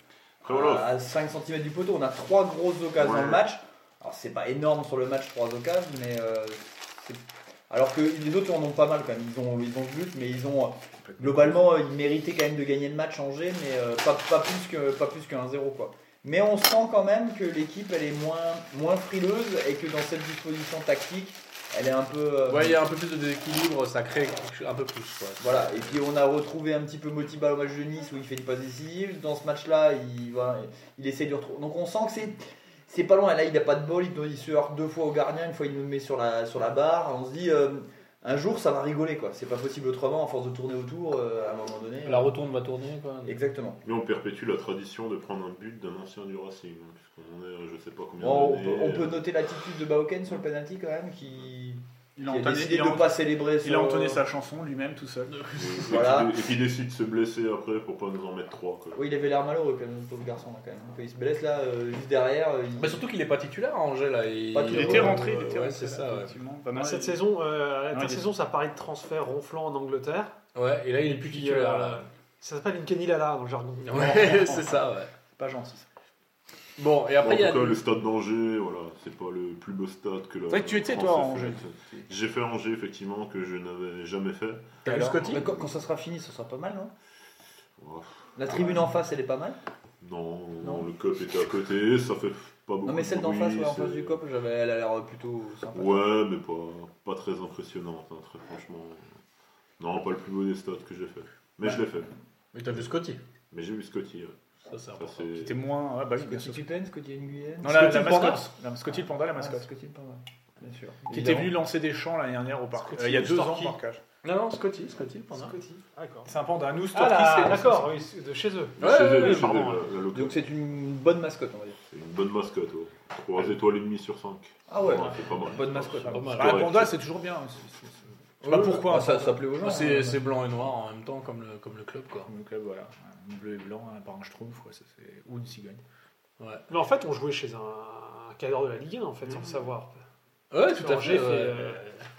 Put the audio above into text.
Après, voilà, à- à 5 cm du poteau. On a trois grosses occasions Ouais. dans le match. Alors c'est pas énorme sur le match, trois occasions, mais euh, c'est- alors que les autres en ont pas mal quand même. Ils ont, ils ont le but, mais ils ont euh, globalement euh, ils méritaient quand même de gagner le match en G, mais euh, pas, pas plus que pas plus qu'un 0 quoi. Mais on sent quand même que l'équipe elle est moins moins frileuse et que dans cette disposition tactique, elle est un peu euh, Ouais, il y a un peu plus de déséquilibre, ça crée quelque chose- un peu plus. ouais. voilà, et puis on a retrouvé un petit peu Motiba au match de Nice où il fait une passe décisive. Dans ce match-là, il, voilà, il essaie de retrouver. Donc on sent que c'est. C'est pas loin, là il n'a pas de bol, il, doit- il se heurte deux fois au gardien, une fois il nous met sur la, sur la barre. On se dit, euh, un jour ça va rigoler quoi, c'est pas possible autrement, à force de tourner autour, euh, à un moment donné. La retourne va tourner quoi. Exactement. mais on perpétue la tradition de prendre un but d'un ancien du Racing, hein, puisqu'on en est, à je sais pas combien. Oh, Bon, on, peut, d'années, on peut euh, noter l'attitude de Baoken sur le penalty quand même, qui, Il qui a a entonné, décidé il a de ent- pas célébrer il a entonné sa chanson lui-même tout seul. et- et Voilà. qui- Et qui décide de se blesser après pour pas nous en mettre 3. Quoi. Oui, il avait l'air malheureux quand même, le pauvre garçon là, quand même. Il se blesse là, euh, juste derrière. euh, il- Mais surtout qu'il est pas titulaire, hein, Angers là. Pas tout- Il était Ouais, rentré, il était Ouais, rentré. c'est là, ça. Ouais. effectivement. Pas mal. Cette saison, euh, il est- l'intersaison, ça parlait de transfert ronflant en Angleterre. Ouais, et là il est plus Puis, titulaire euh, là. Ça s'appelle une Kenilala dans le jargon. Ouais, c'est ça, ouais. Pas gentil. ça. Bon, et Bon, après en il y a. tout cas, le stade d'Angers, voilà, c'est pas le plus beau stade que la. C'est vrai que tu étais, France toi, à ait Angers. fait. J'ai fait Angers, effectivement, que je n'avais jamais fait. T'as vu alors- Scotty Mais quand, quand ça sera fini, ça sera pas mal, non Oh, La tribune en face, elle est pas mal. Non, Non. le COP était à côté, ça fait pas beaucoup Non, mais celle de d'en bruit, face, ouais, en c'est- face du cop, j'avais, elle a l'air plutôt sympa. Ouais, mais pas, pas très impressionnante, hein, très franchement. Non, pas le plus beau des stats que j'ai fait. Mais je l'ai fait. Mais t'as vu Scotty Mais j'ai vu Scotty. ouais. Ça, c'est Ça, important. c'est- Qui était moins. Ah bah oui, bien Scotty sûr. Pippen, Scotty Nguyen. Non, la, la Scotty le panda. mascotte. La Scotty le panda, la Ah, mascotte. Scotty Pippen, bien sûr. qui était venu lancer des champs l'année dernière au parc. Scotty, Euh, il y a deux Storky. ans, par cage. Non, non, Scotty, Scotty, pendant. Scotty. D'accord. C'est un panda. Nous, Ah, Storky, là, c'est- d'accord, oui, c'est de chez eux. Chez eux, Ouais, ouais, chez ouais, eux, pardon. la- la locale. Donc c'est une bonne mascotte, on va dire. C'est une bonne mascotte. Ouais. 3 étoles et demie sur 5. Ah ouais, C'est pas mal. bonne mascotte. Pas mal. Ah, un panda, c'est toujours bien. C'est- c'est- Je sais pas pourquoi. Ah, ça, ça plaît aux gens. Ah, hein. C'est c'est blanc et noir en même temps, comme le, comme le club, quoi. Comme le club, euh, voilà. Un bleu et blanc, un par un schtroumpf, quoi, ça, c'est- ou une cigogne. Ouais, Mais en fait, on jouait chez un, un cadre de la Ligue 1, en fait, sans le savoir. ouais tout à Angers fait. fait, ouais. euh,